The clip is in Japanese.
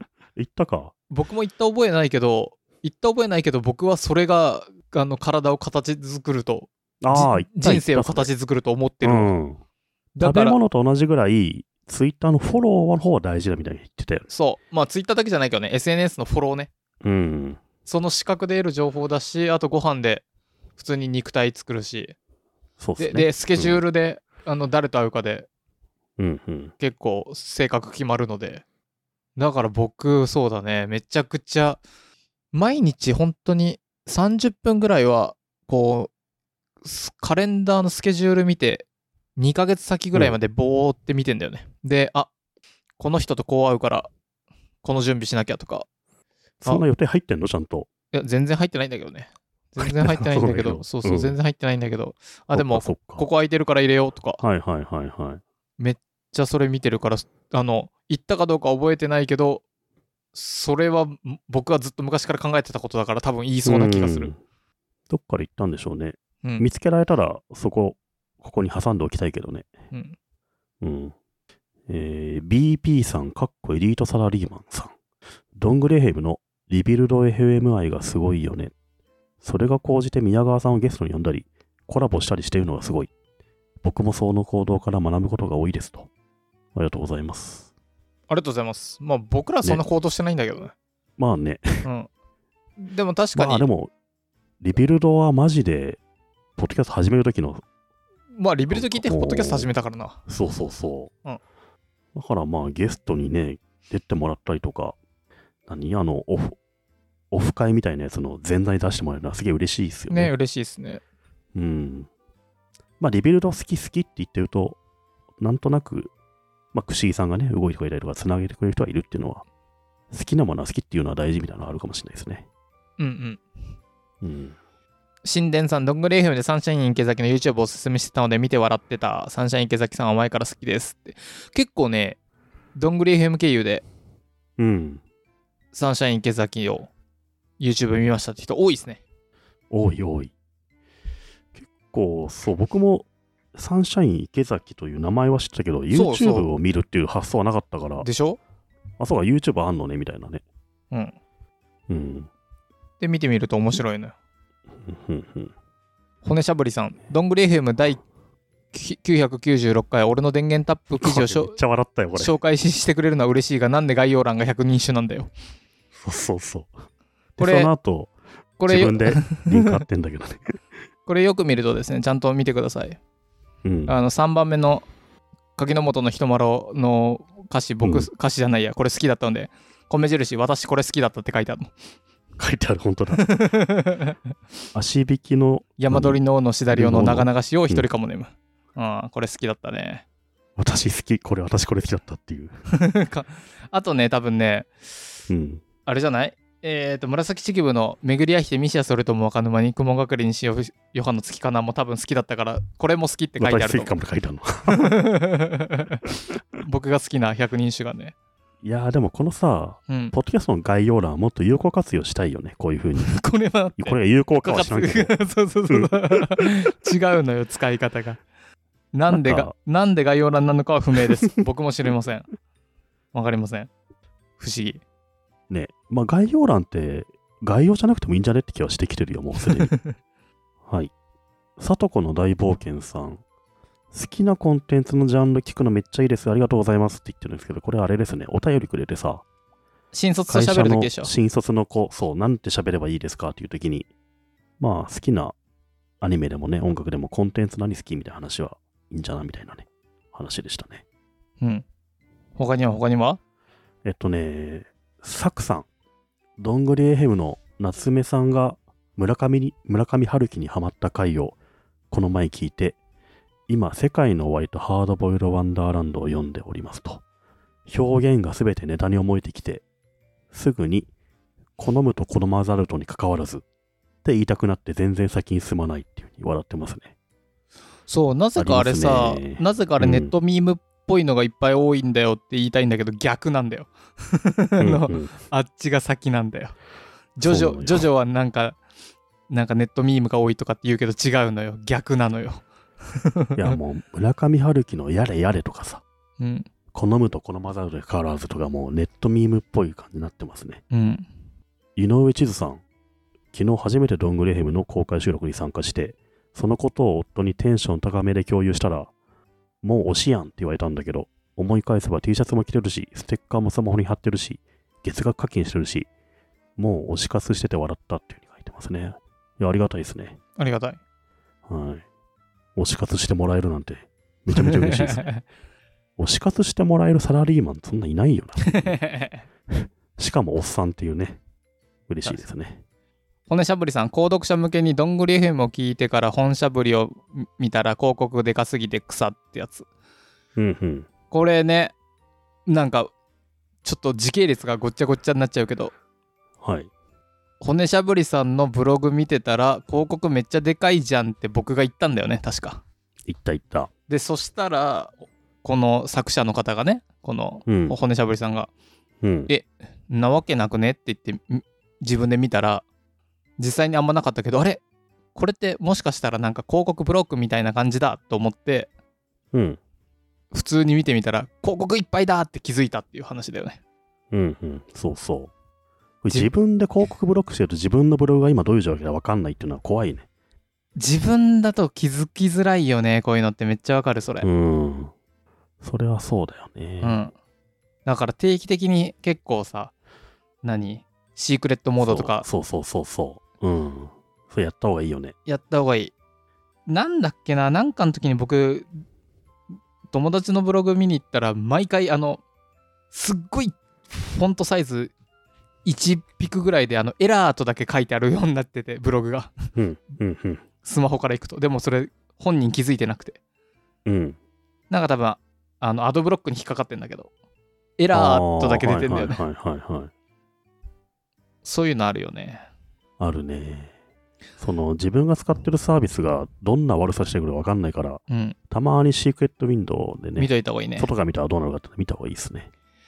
言ったか。僕も言った覚えないけど言った覚えないけど僕はそれがあの体を形作るとああ、じ言った人生を言った形作ると思ってうる、ん。だ食かべら物と同じぐらい、ツイッターのフォロワーの方は大事だみたいに言ってたよね。そうまあツイッターだけじゃないけどね SNS のフォローねうん。その視覚で得る情報だしあとご飯で普通に肉体作るしそうでですね。でスケジュールで、あの誰と会うかでうんうん。結構性格決まるのでだから僕そうだねめちゃくちゃ毎日本当に30分ぐらいはこうスカレンダーのスケジュール見て2ヶ月先ぐらいまでボーって見てんだよね、であこの人とこう会うからこの準備しなきゃとかそんな予定入ってんのちゃんと。いや全然入ってないんだけどね全然入ってないんだけどそそううそだよう、うん全然入ってないんだけどあでもそっか。ここ空いてるから入れようとかはいはいはいはい。じゃあそれ見てるからあの行ったかどうか覚えてないけどそれはん僕はずっと昔から考えてたことだから多分言いそうな気がすうるん。どっから行ったんでしょうね。うん、見つけられたら、そこ、ここに挟んでおきたいけどね。うんうん。えー BP さん、かっこエリートサラリーマンさん。ドングレヘムのリビルド FM 愛がすごいよね。それが高じて宮川さんをゲストに呼んだり、コラボしたりしているのがすごい。僕もその行動から学ぶことが多いですと。ありがとうございます。ありがとうございますまあ僕らはそんな行動してないんだけどねまあね、うん、でも確かまに、あでも、リビルドはマジで、ポッドキャスト始めるときのまあリビルド聞いてポッドキャスト始めたからなそうそうそう。うんだからまあゲストにね、出てもらったりとか、何あの、オフ、オフ会みたいなやつの前座に出してもらえるのはすげえ嬉しいですよね。ね嬉しいですねうん。まあリビルド好き好きって言ってると、なんとなく、まあ、串木さんがね、動いてくれたりとか、つなげてくれる人はいるっていうのは、好きなものは好きっていうのは大事みたいなのはあるかもしれないですね。うんうんうん。神殿さん、どんぐり FM でサンシャイン池崎の YouTube をおすすめしてたので見て笑ってた。サンシャイン池崎さんは前から好きですって。結構ね、どんぐり FM 経由でうん。サンシャイン池崎を YouTube 見ましたって人多いですね。多い多い。結構、そう、僕もサンシャイン池崎という名前は知ってたけど、そうそう YouTube を見るっていう発想はなかったから、でしょあ、そうか、YouTube あんのね、みたいなね。うん。うん。で、見てみると面白いのよ。うんうん骨しゃぶりさん、どんぐり FM 第996回、俺の電源タップ記事をしこれめょっちゃ笑ったよ、これ。そ紹介ししてくれるのは嬉しいが、なんで概要欄が100人種なんだよ。うそうそう。ここれれ、その後、こ自れよ 分、でリンク貼ってんだけどね。これよく見るとですね、ちゃんと見てください。うん。あの3番目の柿の本のひとまろの歌詞僕、うん歌詞じゃないやこれ好きだったので米印私これ好きだったって書いてある書いてある、本当だ。 の足引きの、山鳥の王のしだりおの長々しよううん一人かもねむ、ああこれ好きだったね私好き、これ、私これ好きだったっていう。かあとね多分ねうん。あれじゃないえっ、と紫式部の「巡り合いしてミシアそれとも若沼に雲隠れにしようヨハの月かな」も多分好きだったからこれも好きって書いてあ私る好きかもって書いてあるの。と 僕が好きな百人種がねいやー、でもこのさ、うんポッドキャストの概要欄はもっと有効活用したいよね、こういうふうに。これはだってこれが有効かは知らんけど。そうそうそうそう。違うのよ、使い方が。なんでなんかが、なんで概要欄なのかは不明です。僕も知りません。わかりません。不思議。ね、まあ概要欄って概要じゃなくてもいいんじゃねって気はしてきてるよ、もうすでに。 はい。さとこの大冒険さん。好きなコンテンツのジャンル聞くのめっちゃいいです。ありがとうございますって言ってるんですけど、これあれですね。お便りくれてさ、新卒と会喋社る時のでしょ。新卒の子、そう、なんて喋ればいいですかっていう時に、まあ好きなアニメでもね、音楽でもコンテンツ何好きみたいな話はいいんじゃないみたいなね、話でしたね。うん。他には他にはえっとね、サクさん、どんぐりエヘムの夏目さんが村上に村上春樹にハマった回をこの前聞いて、今、世界の終わりとハードボイルドワンダーランドを読んでおりますと。表現がすべてネタに思えてきて、すぐに、好むと好まざるとに関わらず、って言いたくなって全然先に進まないっていうふうに笑ってますね。そう、なぜかあれさありますねなぜかあれうんネットミームっぽいのがいっぱい多いんだよって言いたいんだけど、逆なんだよ。 あのうんうんあっちが先なんだよ。ジョジそうなョ、のよジョジョはなんか、なんかネットミームが多いとかって言うけど違うのよ。逆なのよ。いや、もう、村上春樹のやれやれとかさ、うん。好むと好まざるで変わらずとかもうネットミームっぽい感じになってますね。うん。井上千鶴さん、昨日初めてドングレヘムの公開収録に参加して、そのことを夫にテンション高めで共有したら、もう推しやんって言われたんだけど、思い返せば T シャツも着てるし、ステッカーもスマホに貼ってるし、月額課金してるし、もう推し活してて笑ったっていうふうに書いてますね。いや、ありがたいですね。ありがたい。はい。推し活してもらえるなんて、めちゃめちゃ嬉しい です。推し活してもらえるサラリーマンそんないないよな。しかもおっさんっていうね、嬉しいですね。骨しゃぶりさん、購読者向けにどんぐり FM を聞いてから本しゃぶりを見たら広告でかすぎて腐ってやつ。うんうん。これね、なんか、ちょっと時系列がごっちゃごっちゃになっちゃうけど、はい。骨しゃぶりさんのブログ見てたら広告めっちゃでかいじゃんって僕が言ったんだよね、確か。いったいった。で、そしたら、この作者の方がね、このうん。骨しゃぶりさんが、うんえんなわけなくねって言ってん自分で見たら実際にあんまなかったけどあれこれってもしかしたらなんか広告ブロックみたいな感じだと思ってうん。普通に見てみたら広告いっぱいだって気づいたっていう話だよねうんうん。そうそう。これじ自分で広告ブロックしてると自分のブログが今どういう状況か分かんないっていうのは怖いね。自分だと気づきづらいよねこういうのってめっちゃわかるそれうん。それはそうだようね。んだから定期的に結構さ何シークレットモードとかそうそうそうそうそう。うん。そうやった方がいいよね。やった方がいい。なんだっけな、なんかの時に僕、友達のブログ見に行ったら、毎回、あの、すっごいフォントサイズ1ピクぐらいで、あの、エラーとだけ書いてあるようになってて、ブログが。 うん。うんうん。スマホから行くと。でもそれ、本人気づいてなくて。うん。なんか多分、あの、アドブロックに引っかかってんだけど、エラーとだけ出てんだよね。あーはいはいはいはい、はい。そういうのあるよね。あるね。その自分が使ってるサービスがどんな悪さしてくるか分かんないから、うん。たまにシークレットウィンドウでね見、といた方がいいね。外が見たらどうなるかって見た方がいいですね。